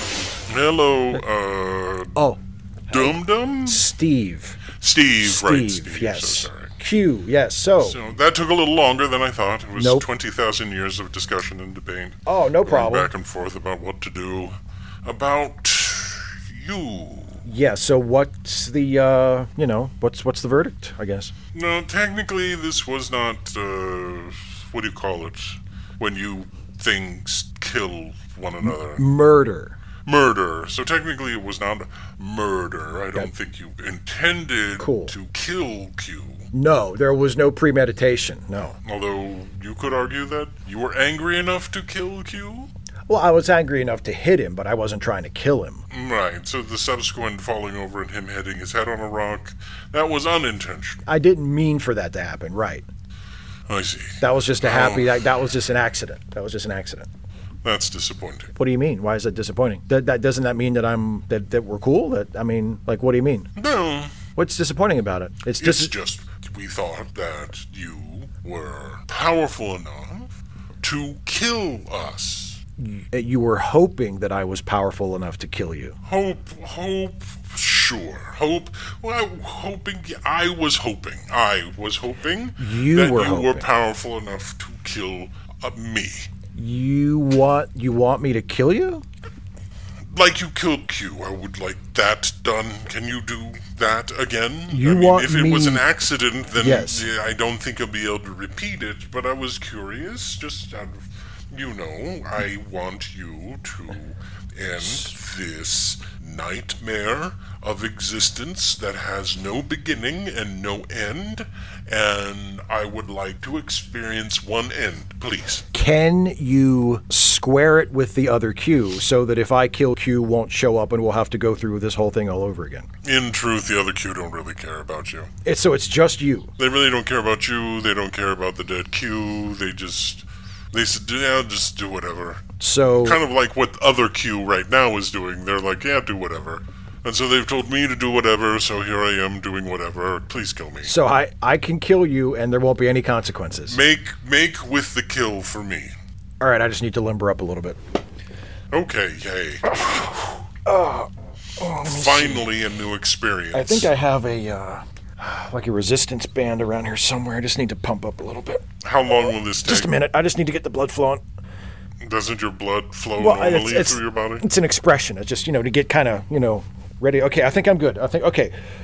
Hello, uh, Oh, Dum Dum? Steve. Steve, Steve, right, Steve. yes. So sorry. Q, yes. So, So that took a little longer than I thought. It was Nope. 20,000 years of discussion and debate. oh, no Going problem. Back and forth about what to do. About you. Yeah, so what's the uh, you know, what's what's the verdict, I guess? No, technically, this was not, uh, what do you call it? When you things kill one another. Murder. murder. So technically, it was not murder. I don't think you intended Cool. to kill Q. No, there was no premeditation. No. Although you could argue that you were angry enough to kill Q. Well, I was angry enough to hit him, but I wasn't trying to kill him. Right. So the subsequent falling over and him hitting his head on a rock, that was unintentional. I didn't mean for that to happen, right? I see. That was just a happy. Oh. That, that was just an accident. That was just an accident. That's disappointing. What do you mean? Why is that disappointing? That, that doesn't that mean that I'm that, that we're cool? That I mean, like, what do you mean? No, What's disappointing about it? It's it's just just we thought that you were powerful enough to kill us. that you were hoping that I was powerful enough to kill you. Hope, hope, sure. Hope. Well, hoping. I was hoping. I was hoping You that were you were hoping. powerful enough to kill uh, me, You want you want me to kill you? like you killed Q. I would like that done. Can you do that again? You I mean, want If it was me- an accident, then Yes. yeah, I don't think I'll be able to repeat it. But I was curious, just out of, you know, I want you to end this nightmare of existence that has no beginning and no end, and I would like to experience one end, please. Can you square it with the other Q so that if I kill Q, won't show up, and we'll have to go through this whole thing all over again? In truth, the other Q don't really care about you. It's, so it's just you. They really don't care about you. They don't care about the dead Q. They just they said, yeah, just do whatever. So Kind of like what other Q right now is doing. They're like, yeah, do whatever. And so they've told me to do whatever. So here I am doing whatever. Please kill me. so I I can kill you, and there won't be any consequences. Make make with the kill for me. All right, I just need to limber up a little bit. Okay, yay. Uh, oh, Finally, a new experience. I think I have a uh, like a resistance band around here somewhere. I just need to pump up a little bit. How long will this take? Just a minute. I just need to get the blood flowing. Doesn't your blood flow I- normally through your body? It's an expression. It's just you know to get kind of you know ready. Okay, I think I'm good. I think okay,